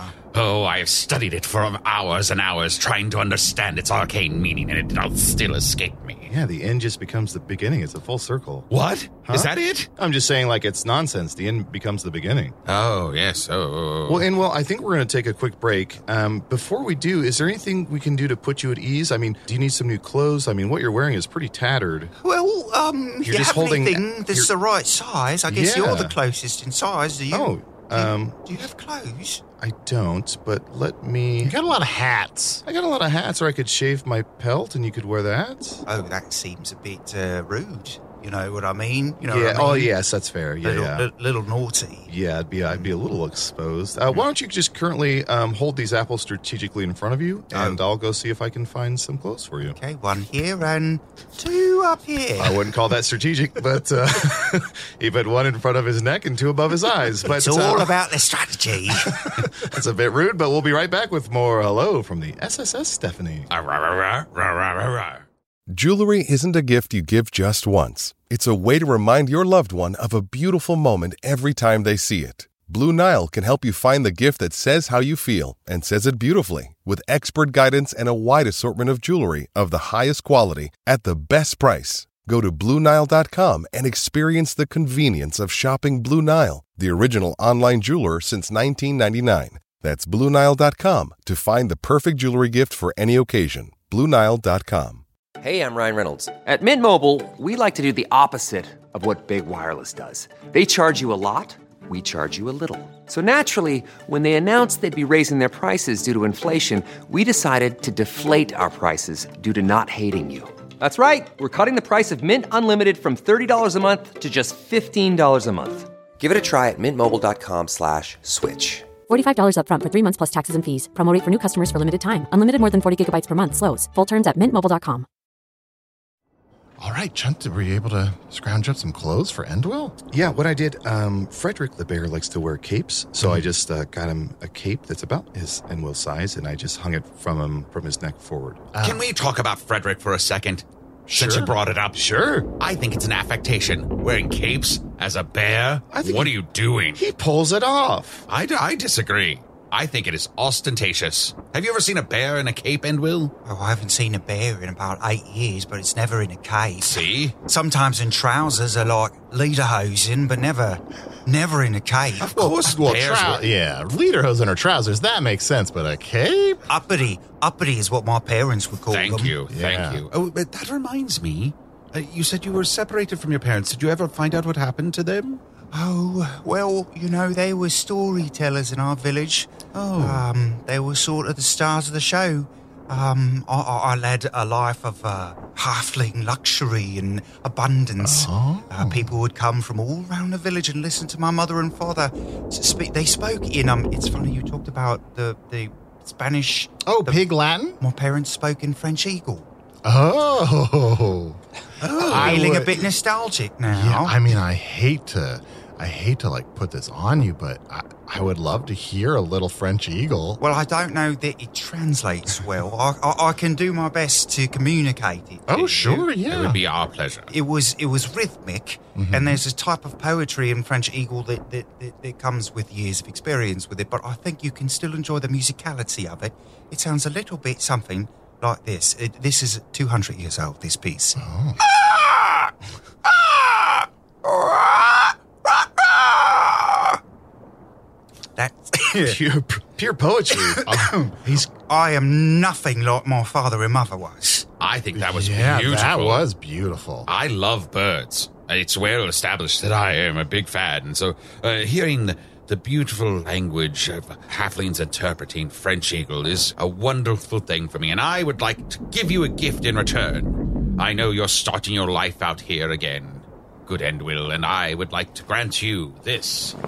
Oh, I have studied it for hours and hours, trying to understand its arcane meaning, and it will still escape me. yeah, the end just becomes the beginning. It's a full circle. What? Is Huh? that it? I'm just saying, like it's nonsense. The end becomes the beginning. Oh, yes. Oh. Well, and well, I think we're going to take a quick break. Um, before we do, is there anything we can do to put you at ease? I mean, do you need some new clothes? I mean, what you're we're wearing is pretty tattered. Well, um, if You're you just have holding- anything that's you're- the right size, I guess Yeah. you're the closest in size. Do you? Oh, um, do you have clothes? I don't, but let me. You got a lot of hats. I got a lot of hats, or I could shave my pelt and you could wear that. Oh, that seems a bit uh, rude. You know what I mean? You know yeah. what I Oh, mean? yes, that's fair. Yeah, little, yeah. li- little naughty. yeah, I'd be I'd be a little exposed. Uh, why don't you just currently um, hold these apples strategically in front of you, and I'll go see if I can find some clothes for you. Okay, one here and two up here. I wouldn't call that strategic, but uh, he put one in front of his neck and two above his eyes. But it's all uh, about the strategy. That's a bit rude, but we'll be right back with more hello from the SSS Stephanie. Ah, rah, rah, rah, rah, rah, rah, rah. Jewelry isn't a gift you give just once. It's a way to remind your loved one of a beautiful moment every time they see it. Blue Nile can help you find the gift that says how you feel and says it beautifully with expert guidance and a wide assortment of jewelry of the highest quality at the best price. Go to BlueNile.com and experience the convenience of shopping Blue Nile, the original online jeweler since 1999. That's BlueNile.com to find the perfect jewelry gift for any occasion. BlueNile.com. Hey, I'm Ryan Reynolds. At Mint Mobile, we like to do the opposite of what Big Wireless does. They charge you a lot, we charge you a little. So naturally, when they announced they'd be raising their prices due to inflation, we decided to deflate our prices due to not hating you. That's right. We're cutting the price of Mint Unlimited from $30 a month to just $15 a month. Give it a try at mintmobile.com slash switch. $45 upfront for three months plus taxes and fees. Promo rate for new customers for limited time. Unlimited more than 40 gigabytes per month. Slows. Full terms at mintmobile.com. All right, Chunt, were you able to scrounge up some clothes for Endwell? Yeah, what I did, um, Frederick the Bear likes to wear capes, so Mm-hmm. I just uh, got him a cape that's about his and Will's size, and I just hung it from him from his neck forward. Can we talk about Frederick for a second? Since you brought it up. Sure. I think it's an affectation. Wearing capes as a bear? I think what he- are you doing? He pulls it off. I, d- I disagree. I think it is ostentatious. Have you ever seen a bear in a cape, and will? oh, I haven't seen a bear in about eight years, but it's never in a cave. See? Sometimes in trousers are like lederhosen, but never, never in a cave. course Well, bears trou- were- Oh, yeah, lederhosen or trousers, that makes sense, but a cape? Uppity, uppity is what my parents would call Thank them. you. Yeah. Thank you. Oh, but that reminds me. Uh, you said you were separated from your parents. Did you ever find out what happened to them? Oh, well, you know, they were storytellers in our village. Oh. Um, they were sort of the stars of the show. Um, I, I, I led a life of uh, halfling luxury and abundance. Oh. Uh, people would come from all around the village and listen to my mother and father s- speak. They spoke in um. It's funny you talked about the the Spanish. Oh, the- pig Latin? My parents spoke in French Eagle. Oh. I Feeling would- a bit nostalgic Yeah, now. I mean, I hate to, I hate to like put this on you, but I, I would love to hear a little French eagle. well, I don't know that it translates well. I, I, I can do my best to communicate it. to Oh, you. sure, Mm-hmm. It yeah. would be our pleasure. it was it was rhythmic, and there's a type of poetry in French Eagle that that, that that comes with years of experience with it. But I think you can still enjoy the musicality of it. It sounds a little bit something like this. It, this is 200 years old. This piece. Ah! That's. Pure, pure poetry. Oh, he's I am nothing like my father and mother was. I think that was yeah, beautiful. that was beautiful. I love birds. It's well established that I am a big fan, and so uh, hearing the, the beautiful language of halflings interpreting French Eagle is a wonderful thing for me, and I would like to give you a gift in return. I know you're starting your life out here again, good Endwill, and I would like to grant you this.